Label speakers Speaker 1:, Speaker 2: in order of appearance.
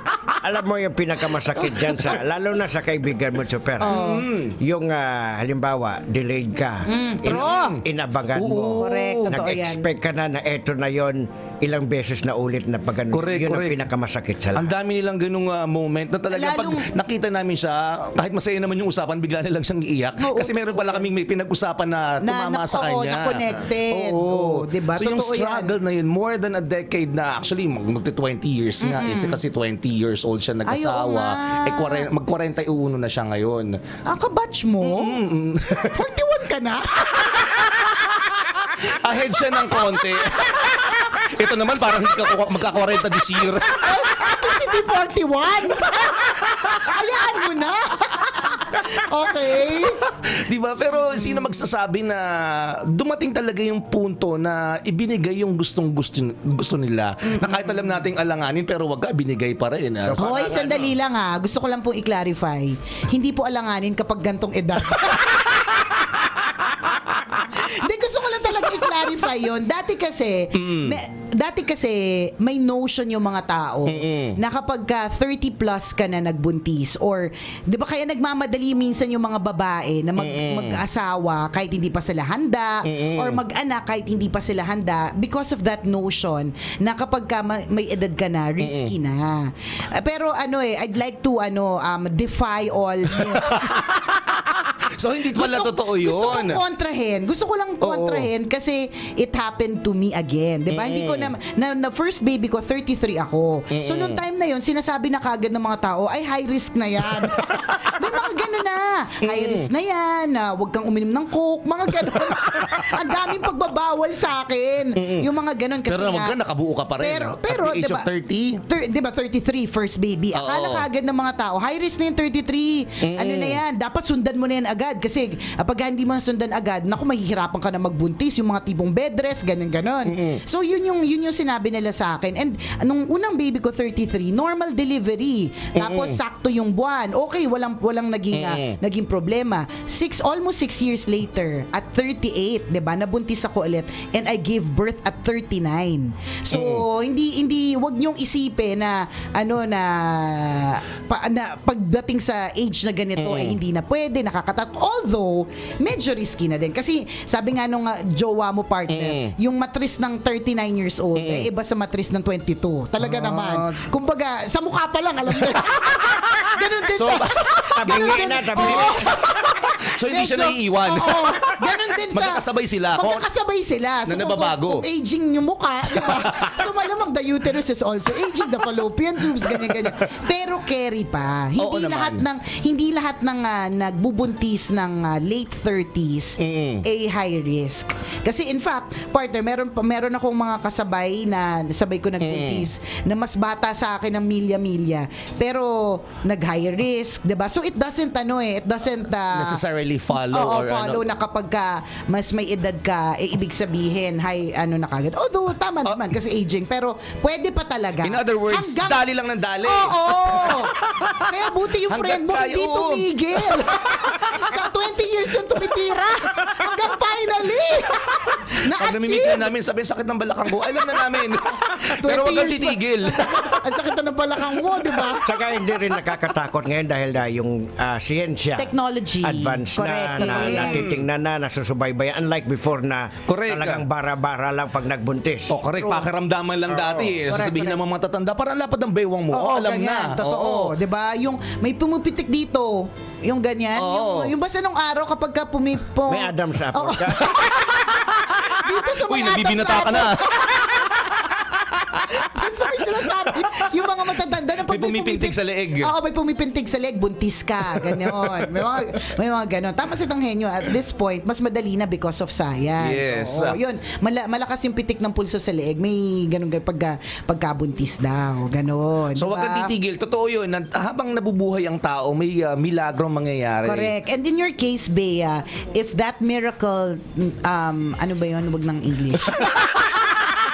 Speaker 1: Alam mo yung pinakamasakit dyan sa, lalo na sa kaibigan mo, Super. Yung ah, halimbawa, delayed ka.
Speaker 2: true.
Speaker 1: inabangan mo.
Speaker 2: Correct, totoo yan.
Speaker 1: Nag-expect ka na na eto na yon ilang beses na ulit na pag
Speaker 3: Correct,
Speaker 1: yun
Speaker 3: correct.
Speaker 1: ang pinakamasakit sa
Speaker 3: Ang
Speaker 1: lahat.
Speaker 3: dami nilang ganung ah, moment na talaga pag
Speaker 2: Lalong-
Speaker 3: nakita namin siya, kahit masaya naman yung usapan, bigla na lang siyang iiyak.
Speaker 2: Oo,
Speaker 3: Kasi meron pala kaming may pinag-usapan na
Speaker 2: Na-
Speaker 3: tumama
Speaker 2: na-
Speaker 3: sa
Speaker 2: oo,
Speaker 3: kanya.
Speaker 2: na-connected.
Speaker 3: Oo.
Speaker 2: Oo, diba?
Speaker 3: So yung
Speaker 2: Totoo yan.
Speaker 3: struggle na yun, more than a decade na, actually, mag 20 years nga. Eh, kasi 20 years old siya nag-asawa.
Speaker 2: nga.
Speaker 3: Eh, kwaren- mag-41 na siya ngayon.
Speaker 2: Ah, kabatch mo? 41 ka na?
Speaker 3: Ahead siya ng konti. Ito naman parang hindi ka magka-40 this year.
Speaker 2: Ito si D41. Hayaan mo na. Okay.
Speaker 3: Di ba? Pero sino magsasabi na dumating talaga yung punto na ibinigay yung gustong gusto, gusto nila. Na kahit alam nating alanganin pero wag ka, binigay pa rin. ah.
Speaker 1: So,
Speaker 2: Hoy, sandali lang ha. Gusto ko lang pong i-clarify. Hindi po alanganin kapag gantong edad. Hindi, gusto ko lang talaga i-clarify yon. Dati kasi, may- dati kasi may notion yung mga tao na kapag ka 30 plus ka na nagbuntis or, di ba kaya nagmamadali minsan yung mga babae na mag, mag-asawa kahit hindi pa sila handa or mag-anak kahit hindi pa sila handa because of that notion na kapag ka ma- may edad ka na, risky na. Pero ano eh, I'd like to ano um, defy all myths.
Speaker 3: So, hindi pala totoo
Speaker 2: Gusto
Speaker 3: yun.
Speaker 2: kong kontrahin. Gusto ko lang kontrahin kasi it happened to me again. Di ba? Hindi ko na, na, na first baby ko, 33 ako. So, nung time na yun, sinasabi na kagad ng mga tao, ay high risk na yan. May mga gano'n na. High risk na yan. na huwag kang uminom ng coke. Mga gano'n. Ang daming pagbabawal sa akin. Yung mga gano'n kasi
Speaker 3: Pero naman ka, nakabuo ka pa rin.
Speaker 2: Pero, pero,
Speaker 3: At the age
Speaker 2: diba,
Speaker 3: of 30?
Speaker 2: Thir- di ba, 33, first baby.
Speaker 3: Oo.
Speaker 2: Akala kaagad ng mga tao, high risk na yung 33. Ano na yan, dapat sundan mo na yan agad. Kasi kapag hindi mo na sundan agad, naku, mahihirapan ka na magbuntis. Yung mga tipong bed rest, ganyan ganon So, yun yung, yun yung sinabi nila sa akin. And nung unang baby ko, 33, normal delivery. Tapos, sakto yung buwan. Okay, walang, walang naging, ah, naging problema. Six, almost six years later, at 38, di ba, nabuntis ako ulit. And I gave birth at 39. So, hindi, hindi, wag niyong isipin na, ano, na, pa, na pagdating sa age na ganito, ay hindi na pwede, nakakatat. Although, medyo risky na din. Kasi, sabi nga nung ah, jowa mo partner, yung matris ng 39 years old, eh, iba sa matris ng 22. Talaga naman. Kumbaga, sa mukha pa lang, alam mo. Ganun din
Speaker 3: So,
Speaker 2: sa...
Speaker 1: Tabingi na, tabingi.
Speaker 2: Oo.
Speaker 3: So, hindi siya
Speaker 2: Medyo-
Speaker 3: naiiwan.
Speaker 2: Oo. Ganun din sa...
Speaker 3: Magkakasabay sila. Kung-
Speaker 2: Magkakasabay sila.
Speaker 3: Na
Speaker 2: kung-
Speaker 3: nababago.
Speaker 2: Kung, aging yung mukha, di ba? so malamang the uterus is also aging, the fallopian tubes, ganyan-ganyan. Pero carry pa. Hindi
Speaker 3: Oo naman.
Speaker 2: lahat ng hindi lahat ng ah, nagbubuntis ng ah, late 30s ay high risk. Kasi in fact, partner, meron meron akong mga kasabay na sabay ko nagbuntis na mas bata sa akin ng milya-milya. Pero nag-high risk, 'di ba? So it doesn't ano eh, it doesn't ah,
Speaker 3: Necessarily follow
Speaker 2: Oo,
Speaker 3: or
Speaker 2: follow
Speaker 3: ano.
Speaker 2: na kapag ka mas may edad ka, eh, ibig sabihin, high, ano na kagad. Although, tama naman kasi aging, pero pwede pa talaga.
Speaker 3: In other words,
Speaker 2: Hanggang-
Speaker 3: dali lang ng dali.
Speaker 2: Oo! Kaya buti yung
Speaker 3: Hanggang
Speaker 2: friend mo, hindi
Speaker 3: oo.
Speaker 2: tumigil. Sa 20 years yung tumitira. Hanggang finally!
Speaker 3: Pag namimik
Speaker 2: Na-achieve!
Speaker 3: na namin, sabi, sakit ng balakang ko. Alam na namin.
Speaker 2: 20
Speaker 3: Pero wag kang
Speaker 2: years pa.
Speaker 3: titigil.
Speaker 2: Ang sakit na ng balakang mo, di ba?
Speaker 1: Tsaka hindi rin nakakatakot ngayon dahil na yung ah, siyensya.
Speaker 2: Technology.
Speaker 1: Advance
Speaker 2: Correct,
Speaker 1: na, na
Speaker 2: correct.
Speaker 1: natitingnan na, nasusubaybayan. Unlike before na
Speaker 3: Correct.
Speaker 1: talagang bara-bara lang pag nagbuntis.
Speaker 3: O, correct. Pakiramdaman lang dati. eh.
Speaker 2: Correct,
Speaker 3: Sasabihin
Speaker 2: correct.
Speaker 3: ng mga matatanda, parang lapad ng baywang mo.
Speaker 2: Oo,
Speaker 3: oh, alam
Speaker 2: ganyan,
Speaker 3: na.
Speaker 2: Totoo.
Speaker 3: Oo.
Speaker 2: 'Di ba? Yung may pumupitik dito. Yung ganyan.
Speaker 3: Oo.
Speaker 2: Yung, yung basta nung araw kapag ka pumipo.
Speaker 1: May Adam's apple ka.
Speaker 2: dito sa
Speaker 3: Uy,
Speaker 2: mga
Speaker 3: nabibinata ka na
Speaker 2: may sinasabi. Yung mga matatanda na pag
Speaker 3: May pumipintig sa leeg.
Speaker 2: Oo, may pumipintig sa leeg, buntis ka, ganyan. May mga, may mga ganon. Tama si Tanghenyo, at this point, mas madali na because of science.
Speaker 3: Yes.
Speaker 2: Oo, yun. Mala- malakas yung pitik ng pulso sa leeg. May ganon, ganon pagka, pagkabuntis daw. Ganon.
Speaker 3: So, wag
Speaker 2: diba?
Speaker 3: kang titigil. Totoo yun. Habang nabubuhay ang tao, may uh, milagrong mangyayari.
Speaker 2: Correct. And in your case, Bea, if that miracle, um, ano ba yun? Wag ng English.